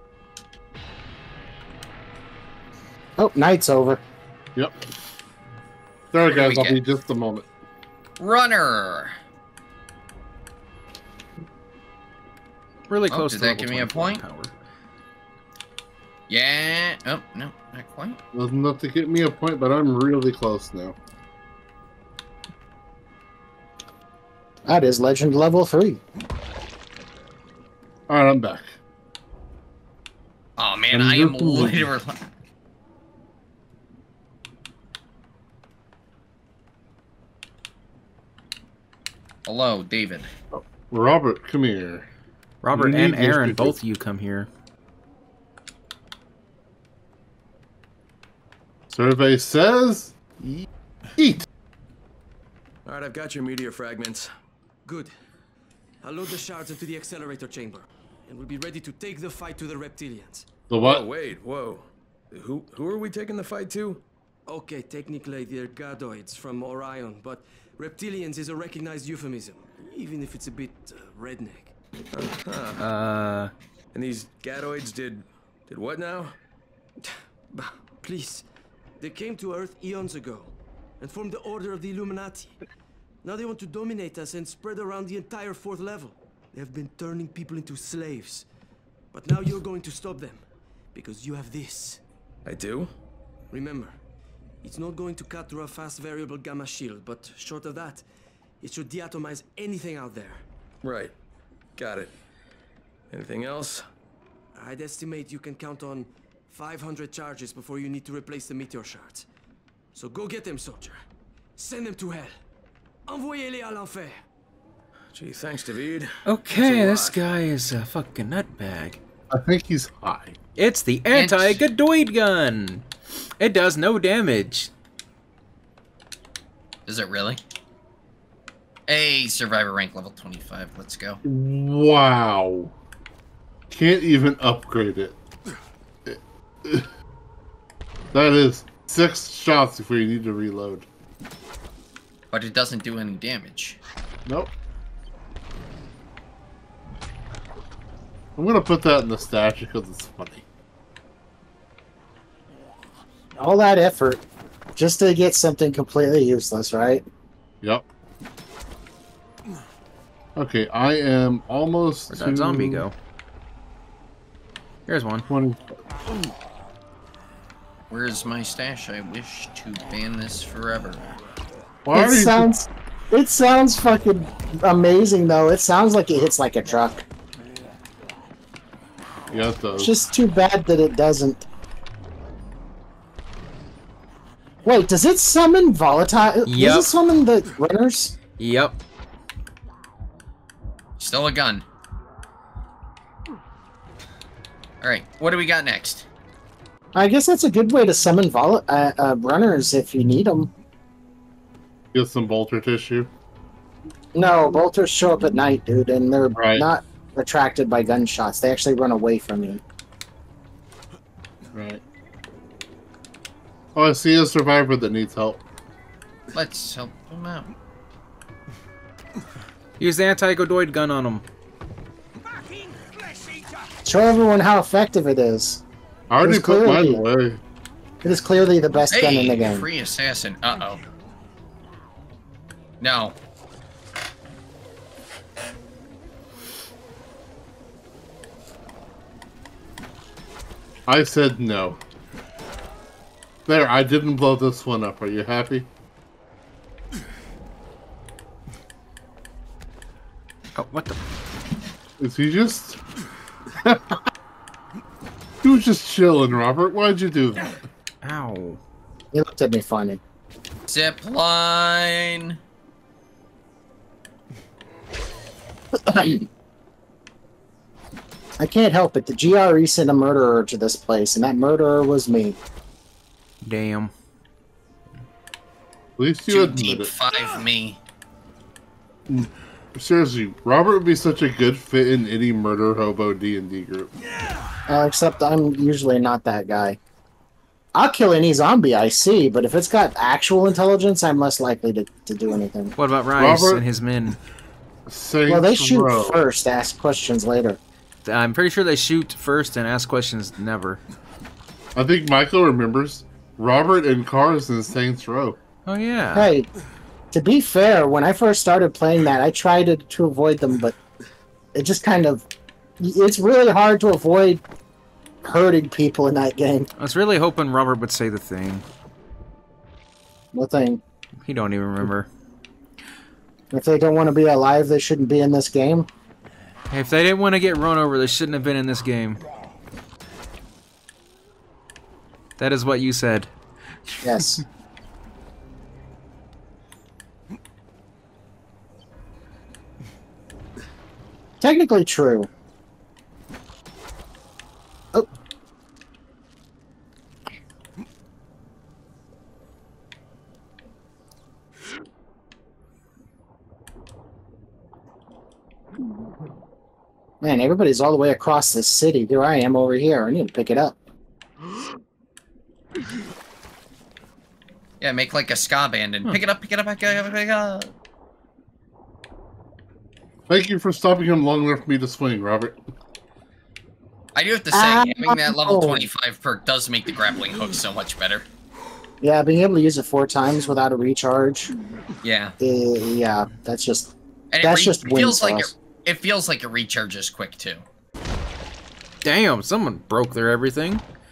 Oh, night's over. Yep. Sorry, What do guys. I'll be just a moment. Runner. Really Oh, close did to that level give me a point? Power. Yeah. Oh, no, not quite. Wasn't enough to get me a point, but I'm really close now. That is legend level three. All right, I'm back. Oh man, I'm I am looking- literally. Hello, David. Robert, come here. Robert and Aaron, both of you come here. Survey says eat. All right, I've got your meteor fragments. Good. I'll load the shards into the accelerator chamber, and we'll be ready to take the fight to the reptilians. The Oh, what? wait, whoa. Who who are we taking the fight to? Okay, technically they're gadoids from Orion, but reptilians is a recognized euphemism, even if it's a bit uh, redneck. Uh, And these gadoids did did what now? Please. They came to Earth eons ago and formed the Order of the Illuminati. Now they want to dominate us and spread around the entire fourth level. They have been turning people into slaves. But now you're going to stop them because you have this. I do? Remember, it's not going to cut through a fast variable gamma shield, but short of that, it should deatomize anything out there. Right. Got it. Anything else? I'd estimate you can count on 500 charges before you need to replace the meteor shards. So go get them, soldier. Send them to hell. Envoyez-les à l'enfer. Gee, thanks, David. okay, uh, this guy is a fucking nutbag. I think he's high. It's the anti-gadoid gun. It does no damage. Is it really? Hey, survivor rank level 25. Let's go. Wow. Can't even upgrade it. That is six shots before you need to reload. But it doesn't do any damage. Nope. I'm gonna put that in the stash because it's funny. All that effort just to get something completely useless, right? Yep. Okay, I am almost Where'd to that zombie go? Here's one. 20. Where's my stash? I wish to ban this forever. Why it sounds it sounds fucking amazing though. It sounds like it hits like a truck. Yeah, it does. It's just too bad that it doesn't. Wait, does it summon volatile? Yep. Does it summon the runners? Yep. Still a gun. Alright, what do we got next? I guess that's a good way to summon vol- uh, uh, runners if you need them. Get some bolter tissue. No, bolters show up at night, dude, and they're Right. not attracted by gunshots. They actually run away from you. Right. Oh, I see a survivor that needs help. Let's help him out. Use the anti-gadoid gun on him. Show everyone how effective it is. I already It's put mine clearly- away. It is clearly the best gun in the Hey, game. free assassin. Uh oh. No. I said no. There, I didn't blow this one up. Are you happy? Oh, what the? Is he just? he was just chilling, Robert. Why'd you do that? Ow. He looked at me funny. Zip line. I can't help it. The GRE sent a murderer to this place, and that murderer was me. Damn. At least you Two admit deep it. five me. Mm. Seriously, Robert would be such a good fit in any murder hobo D and D group. Uh, except I'm usually not that guy. I'll kill any zombie I see, but if it's got actual intelligence, I'm less likely to, to do anything. What about Rais Robert? and his men? Saints Well, they shoot Row. first, ask questions later. I'm pretty sure they shoot first and ask questions never. I think Michael remembers Robert and Cars in Saints Row. Oh yeah. Hey, to be fair, when I first started playing that, I tried to, to avoid them, but it just kind of. It's really hard to avoid hurting people in that game. I was really hoping Robert would say the thing. The thing. He don't even remember. If they don't want to be alive, they shouldn't be in this game. If they didn't want to get run over, they shouldn't have been in this game. That is what you said. Yes. Technically true. Oh. Man, everybody's all the way across the city. Here I am over here. I need to pick it up. Yeah, make like a ska band and hmm. pick it up, pick it up, pick it up, pick it up. Thank you for stopping him long enough for me to swing, Robert. I do have to say, having that level 25 perk does make the grappling hook so much better. Yeah, being able to use it four times without a recharge. Yeah. Uh, yeah, that's just And That's it, just it feels like it, it feels like it recharges quick too. Damn, someone broke their everything.